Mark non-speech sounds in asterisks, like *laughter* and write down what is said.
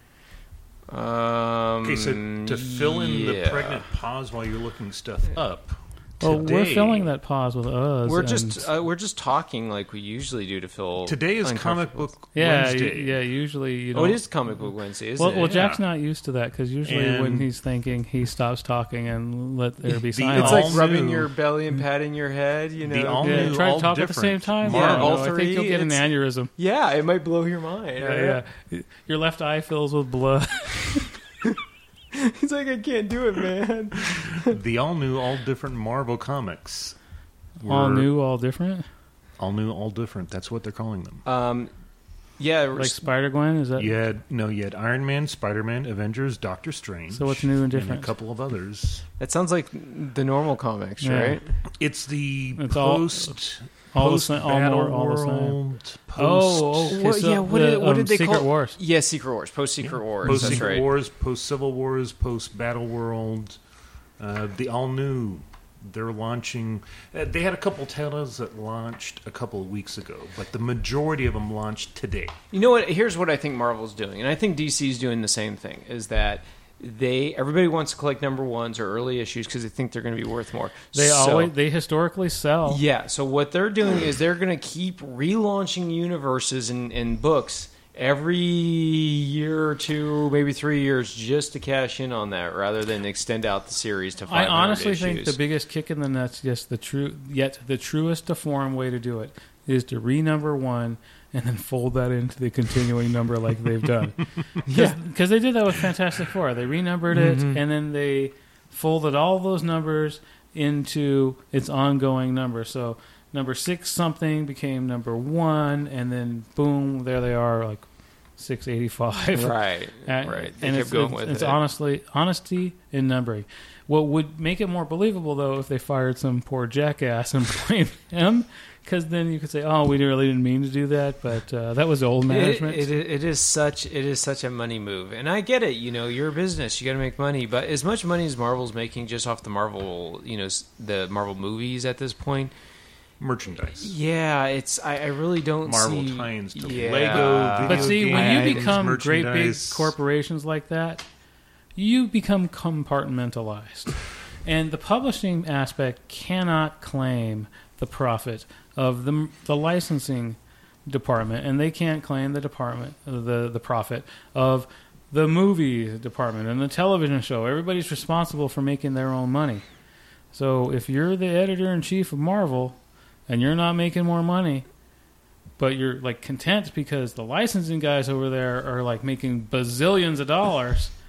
Um, Okay, so to fill in the yeah. pregnant pause while you're looking stuff up. Well, we're today- filling that pause with us. We're and- just uh, we're just talking like we usually do to fill. Today is comic uncomfortable. book yeah, Wednesday. y- yeah, usually you Oh, don't it is comic book Wednesday, isn't Well, it? well, Jack's not used to that because usually when And- he's thinking, he stops talking and *laughs* let there be The- silence. it's all like rubbing new. your belly Mm. and patting your head. You know, The all yeah, new, try to all talk at the different. same time. Yeah, I don't know. I all think you'll three, get an it's- aneurysm. yeah, *laughs* it might blow your mind. Yeah, yeah. Your left eye fills with blood. He's like, I can't do it, man. *laughs* the all new, all different Marvel comics. *laughs* all were- new, all different. all new, all different. That's what they're calling them. Um, yeah, Like s- Spider Gwen is that? You had no, you had Iron Man, Spider Man, Avengers, Doctor Strange. So what's new and different? a couple of others. that sounds like the normal comics, Yeah. right? It's the It's all- post all the post same. All more. Battle All the same. World. Post, Oh, okay, Well, so yeah, what the, did- what um, did they Secret call- Wars? Yeah, Secret Wars, post Secret Wars. post that's Secret right. Wars, post Civil Wars, post Battle World. Uh, the all new. They're launching. Uh, they had a couple titles that launched a couple of weeks ago, but the majority of them launched today. You know what? Here's what I think Marvel's doing, and I think DC's doing the same thing. Is that they everybody wants to collect number ones or early issues because they think they're going to be worth more. They So- always they historically sell. Yeah, so what they're doing is they're going to keep relaunching universes and, and books every year or two, maybe three years, just to cash in on that, rather than extend out the series to. I 500 honestly think issues. the biggest kick in the nuts, yes, the true, yet the truest to form way to do it is to renumber one and then fold that into the continuing number like they've *laughs* done. Yeah. Mm-hmm. because they did that with Fantastic Four. They renumbered it and then they folded all those numbers into its ongoing number. So number six something became number one, and then boom, there they are, like six eighty five. right, Uh, right. They and kept it's, going it's- with it's it. honestly honesty in numbering. What would make it more believable though if they fired some poor jackass and *laughs* blamed him, because then you could say, "Oh, we really didn't mean to do that, but uh, that was old management." It, it, it is such it is such a money move, and I get it. You know, you're a business; you got to make money. But as much money as Marvel's making just off the Marvel, you know, s- the Marvel movies at this point, Merchandise. yeah, it's I, I really don't Marvel see, tie-ins to yeah. Lego, video but see, games, when you become great big merchandise. corporations like that, you become compartmentalized, and the publishing aspect cannot claim the profit of the the licensing department, and they can't claim the department the the profit of the movie department and the television show. Everybody's responsible for making their own money. So if you're the editor in chief of Marvel and you're not making more money, but you're like content because the licensing guys over there are like making bazillions of dollars,